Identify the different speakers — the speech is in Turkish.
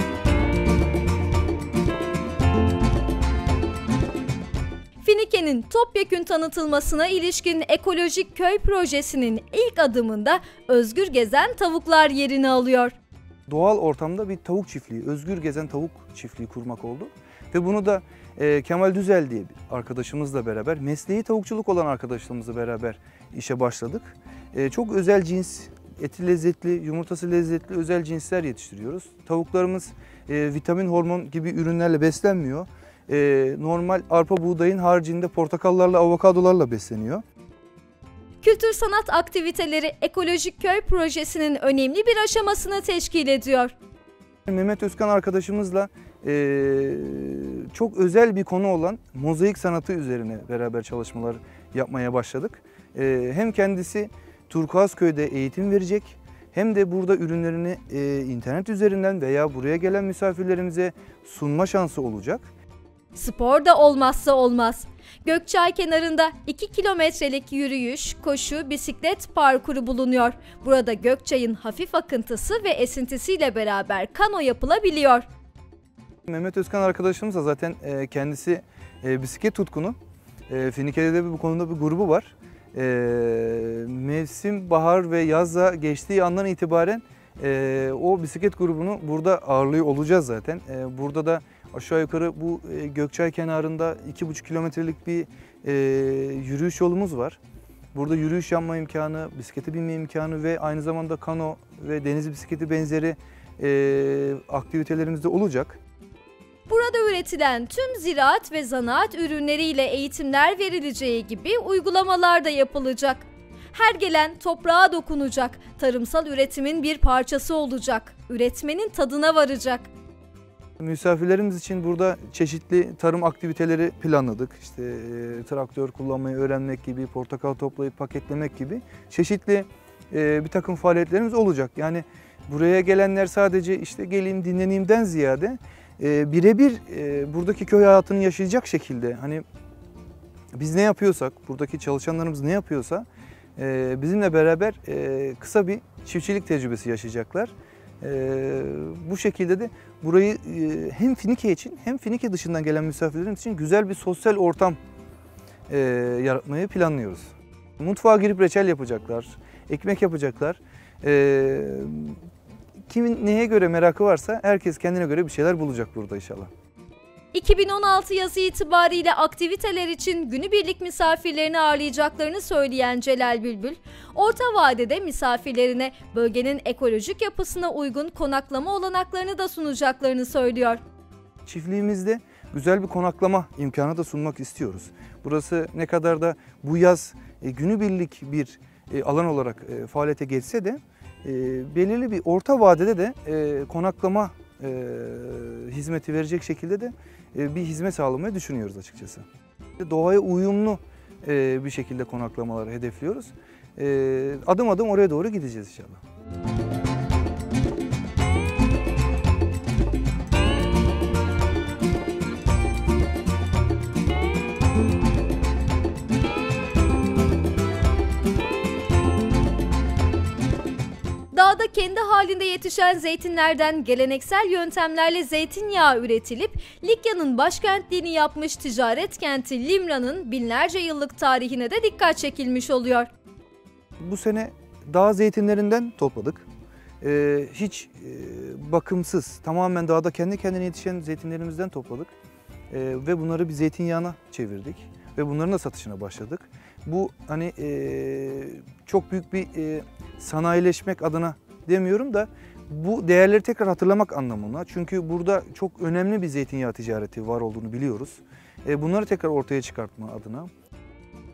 Speaker 1: Topyekün tanıtılmasına ilişkin ekolojik köy projesinin ilk adımında özgür gezen tavuklar yerini alıyor.
Speaker 2: Doğal ortamda bir tavuk çiftliği, özgür gezen tavuk çiftliği kurmak oldu. Ve bunu da e, Kemal Düzel diye bir arkadaşımızla beraber, mesleği tavukçuluk olan arkadaşlarımızla beraber işe başladık. E, çok özel cins eti lezzetli, yumurtası lezzetli özel cinsler yetiştiriyoruz. Tavuklarımız e, vitamin, hormon gibi ürünlerle beslenmiyor. E, normal arpa buğdayın haricinde portakallarla, avokadolarla besleniyor.
Speaker 1: Kültür sanat aktiviteleri Ekolojik Köy projesinin önemli bir aşamasını teşkil ediyor.
Speaker 2: Mehmet Özkan arkadaşımızla e, çok özel bir konu olan mozaik sanatı üzerine beraber çalışmalar yapmaya başladık. E, hem kendisi Turkuazköy'de eğitim verecek hem de burada ürünlerini e, internet üzerinden veya buraya gelen misafirlerimize sunma şansı olacak.
Speaker 1: Spor da olmazsa olmaz. Gökçay kenarında 2 kilometrelik yürüyüş, koşu, bisiklet parkuru bulunuyor. Burada Gökçay'ın hafif akıntısı ve esintisiyle beraber kano yapılabiliyor.
Speaker 2: Mehmet Özkan arkadaşımız da zaten e, kendisi e, bisiklet tutkunu. E, Finike'de de bu konuda bir grubu var. Mevsim bahar ve yazla geçtiği andan itibaren o bisiklet grubunu burada ağırlıyor olacağız zaten. Burada da aşağı yukarı bu e, Gökçay kenarında 2,5 kilometrelik bir e, yürüyüş yolumuz var. Burada yürüyüş yapma imkanı, bisiklete binme imkanı ve aynı zamanda kano ve deniz bisikleti benzeri e, aktivitelerimiz de olacak.
Speaker 1: Burada üretilen tüm ziraat ve zanaat ürünleriyle eğitimler verileceği gibi uygulamalar da yapılacak. Her gelen toprağa dokunacak, tarımsal üretimin bir parçası olacak, üretmenin tadına varacak.
Speaker 2: Misafirlerimiz için burada çeşitli tarım aktiviteleri planladık. İşte e, traktör kullanmayı öğrenmek gibi, portakal toplayıp paketlemek gibi çeşitli e, bir takım faaliyetlerimiz olacak. Yani buraya gelenler sadece işte geleyim dinleneyimden ziyade e, birebir buradaki köy hayatını yaşayacak şekilde hani biz ne yapıyorsak, buradaki çalışanlarımız ne yapıyorsa bizimle beraber kısa bir çiftçilik tecrübesi yaşayacaklar. E, bu şekilde de burayı e, hem Finike için hem Finike dışından gelen misafirlerimiz için güzel bir sosyal ortam e, yaratmayı planlıyoruz. Mutfağa girip reçel yapacaklar, ekmek yapacaklar. E, kimin neye göre merakı varsa herkes kendine göre bir şeyler bulacak burada inşallah.
Speaker 1: 2016 yazı itibariyle aktiviteler için günübirlik misafirlerini ağırlayacaklarını söyleyen Celal Bülbül, orta vadede misafirlerine bölgenin ekolojik yapısına uygun konaklama olanaklarını da sunacaklarını söylüyor.
Speaker 2: Çiftliğimizde güzel bir konaklama imkanı da sunmak istiyoruz. Burası ne kadar da bu yaz e, günübirlik bir e, alan olarak e, faaliyete geçse de belirli bir orta vadede de konaklama hizmeti verecek şekilde de bir hizmet sağlamayı düşünüyoruz açıkçası. Doğaya uyumlu e, bir şekilde konaklamaları hedefliyoruz. E, adım adım oraya doğru gideceğiz inşallah.
Speaker 1: Dağda kendi halinde yetişen zeytinlerden geleneksel yöntemlerle zeytinyağı üretilip Likya'nın başkentliğini yapmış ticaret kenti Limra'nın binlerce yıllık tarihine de dikkat çekilmiş oluyor.
Speaker 2: Bu sene dağ zeytinlerinden topladık. Ee, hiç e, bakımsız, tamamen dağda kendi kendine yetişen zeytinlerimizden topladık. Ee, ve bunları bir zeytinyağına çevirdik. Ve bunların da satışına başladık. Bu hani e, çok büyük bir e, sanayileşmek adına demiyorum da bu değerleri tekrar hatırlamak anlamına. Çünkü burada çok önemli bir zeytinyağı ticareti var olduğunu biliyoruz. E, bunları tekrar ortaya çıkartma adına.